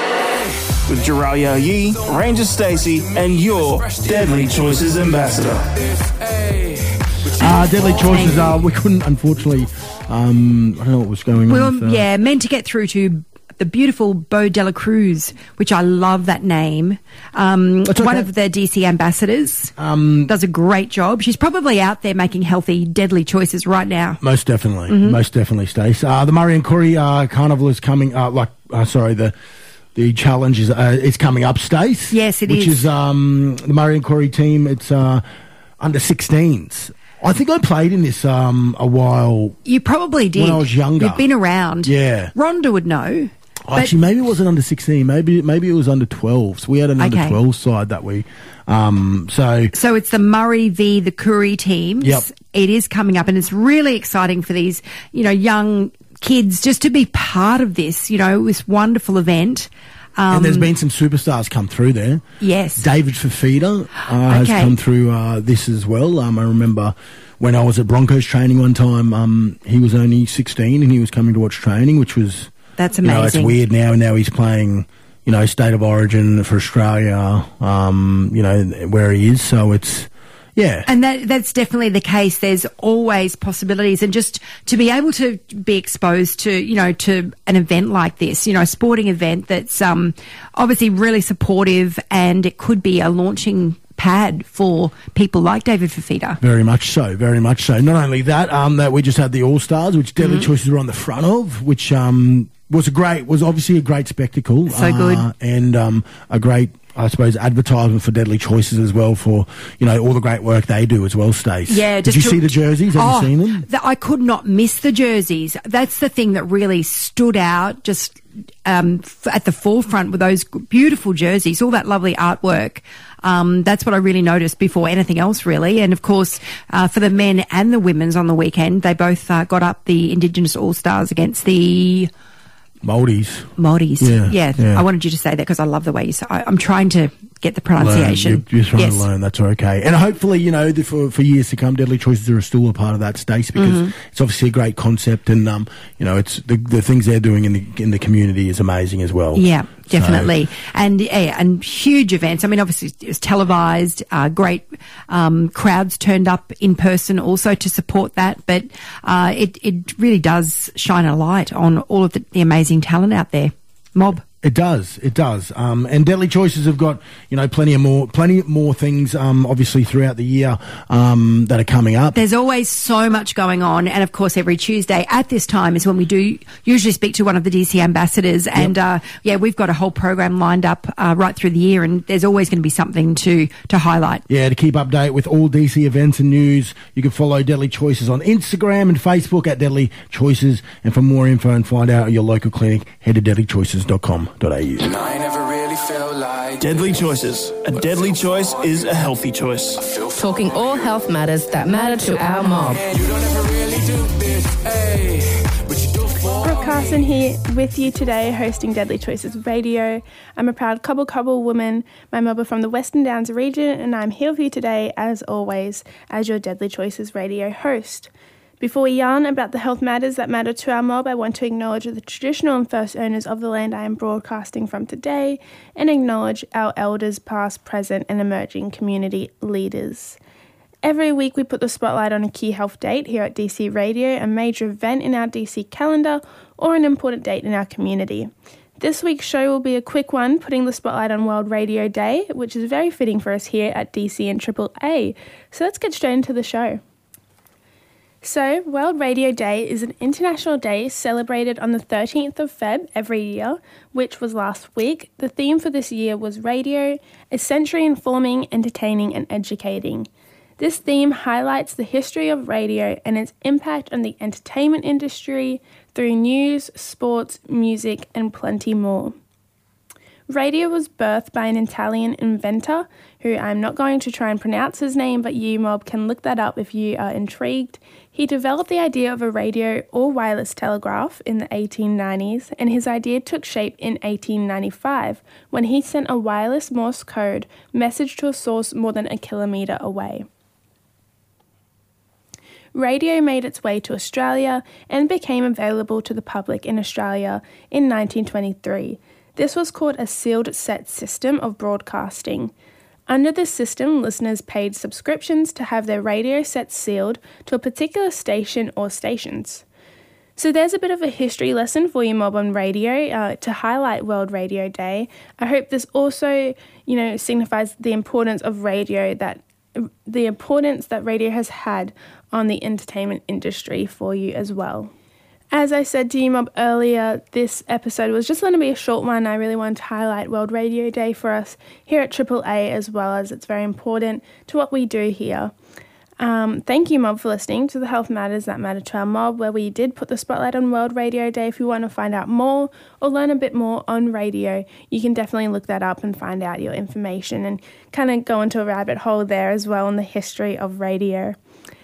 With Jeralia Yee, Ranger Stacy, and your Deadly Choices ambassador. Uh, deadly choices are. We couldn't, unfortunately. Um, I don't know what was going We on. were, with, uh, yeah, meant to get through to the beautiful Bo Dela Cruz, which I love that name. Um, That's One of the DC ambassadors Um, does a great job. She's probably out there making healthy, deadly choices right now. Most definitely, Mm-hmm. most definitely, Stace. Uh, the Murri and Koori uh, Carnival is coming. Uh, like, uh, sorry, the the challenge is uh, it's coming up, Stace. Yes, it which is. is um, the Murri and Koori team. It's uh, under 16s. I think I played in this um, a while. You probably did. When I was younger. You've been around. Yeah. Rhonda would know. But- Actually, maybe it wasn't under 16. Maybe maybe it was under 12. So we had an under 12 side that we. Um, so So it's the Murri v the Koori teams. Yep. It is coming up and it's really exciting for these, you know, young kids just to be part of this, you know, this wonderful event. Um, and there's been some superstars come through there. Yes. David Fifita uh, has come through uh, this as well. Um, I remember when I was at Broncos training one time, um, he was only 16 and he was coming to watch training, which was That's You know, it's weird now. Now he's playing, you know, state of origin for Australia. Um, you know where he is. So it's yeah. And that that's definitely the case. There's always possibilities, and just to be able to be exposed to, you know, to an event like this, you know, a sporting event that's um, obviously really supportive, and it could be a launching pad for people like David Fifita. Very much so, very much so. Not only that, um, that we just had the All Stars, which Deadly Mm-hmm. Choices were on the front of, which um, was a great, was obviously a great spectacle. So uh, good. and um, a great, I suppose, advertisement for Deadly Choices as well for you know all the great work they do as well. Stace. Yeah, Did you see the jerseys? Have Oh, you seen them? th- I could not miss the jerseys. That's the thing that really stood out. Just um, f- at the forefront with those beautiful jerseys, all that lovely artwork. Um, that's what I really noticed before anything else, really. And of course, uh, for the men and the women's on the weekend, they both uh, got up the Indigenous All Stars against the Maldives. Māoris. Yeah, yeah, yeah. I wanted you to say that because I love the way you say. I, I'm trying to get the Learn. pronunciation. You're, you're trying yes. to learn. That's okay. And hopefully, you know, the, for for years to come, Deadly Choices are still a part of that Stace because Mm-hmm. it's obviously a great concept, and um, you know, it's the the things they're doing in the in the community is amazing as well. Yeah, So- definitely, and yeah, and huge events. I mean, obviously it was televised. Uh, great um, crowds turned up in person also to support that. But uh, it it really does shine a light on all of the, the amazing talent out there. Mob. It does. It does. Um, and Deadly Choices have got you know plenty of more plenty more things um, obviously throughout the year um, that are coming up. There's always so much going on, and of course, every Tuesday at this time is when we do usually speak to one of the DC ambassadors. And uh, yeah, we've got a whole program lined up uh, right through the year, and there's always going to be something to to highlight. Yeah, to keep update with all DC events and news, you can follow Deadly Choices on Instagram and Facebook at Deadly Choices. And for more info and find out at your local clinic, head to deadlychoices.com.au. Deadly choices. A deadly choice is a healthy choice. Talking all health matters that matter to our mob. Brooke Carson here with you today, hosting Deadly Choices Radio. I'm a proud Cobble Cobble woman. My mob are from the Western Downs region, and I'm here for you today, as always, as your Deadly Choices Radio host. Before we yarn about the health matters that matter to our mob, I want to acknowledge the traditional and first owners of the land I am broadcasting from today and acknowledge our elders, past, present, and emerging community leaders. Every week, we put the spotlight on a key health date here at DC Radio, a major event in our DC calendar, or an important date in our community. This week's show will be a quick one, putting the spotlight on World Radio Day, which is very fitting for us here at DC and AAA. So let's get straight into the show. So, World Radio Day is an international day celebrated on the 13th of Feb every year, which was last week. The theme for this year was Radio, a century informing, entertaining, and educating. This theme highlights the history of radio and its impact on the entertainment industry through news, sports, music, and plenty more. Radio was birthed by an Italian inventor who I'm not going to try and pronounce his name, but you, mob, can look that up if you are intrigued. He developed the idea of a radio or wireless telegraph in the 1890s, and his idea took shape in 1895 when he sent a wireless Morse code message to a source more than a kilometre away. radio made its way to Australia and became available to the public in Australia in 1923. This was called a sealed set system of broadcasting. Under this system, listeners paid subscriptions to have their radio sets sealed to a particular station or stations. So there's a bit of a history lesson for you, Mob on Radio, uh, to highlight World Radio Day. I hope this also, you know, signifies the importance of radio that the importance that radio has had on the entertainment industry for you as well. As I said to you, Mob, earlier, this episode was just going to be a short one. I really wanted to highlight World Radio Day for us here at AAA, as well as it's very important to what we do here. Um, thank you, Mob, for listening to the Health Matters That Matter to Our Mob, where we did put the spotlight on World Radio Day. If you want to find out more or learn a bit more on radio, you can definitely look that up and find out your information and kind of go into a rabbit hole there as well in the history of radio.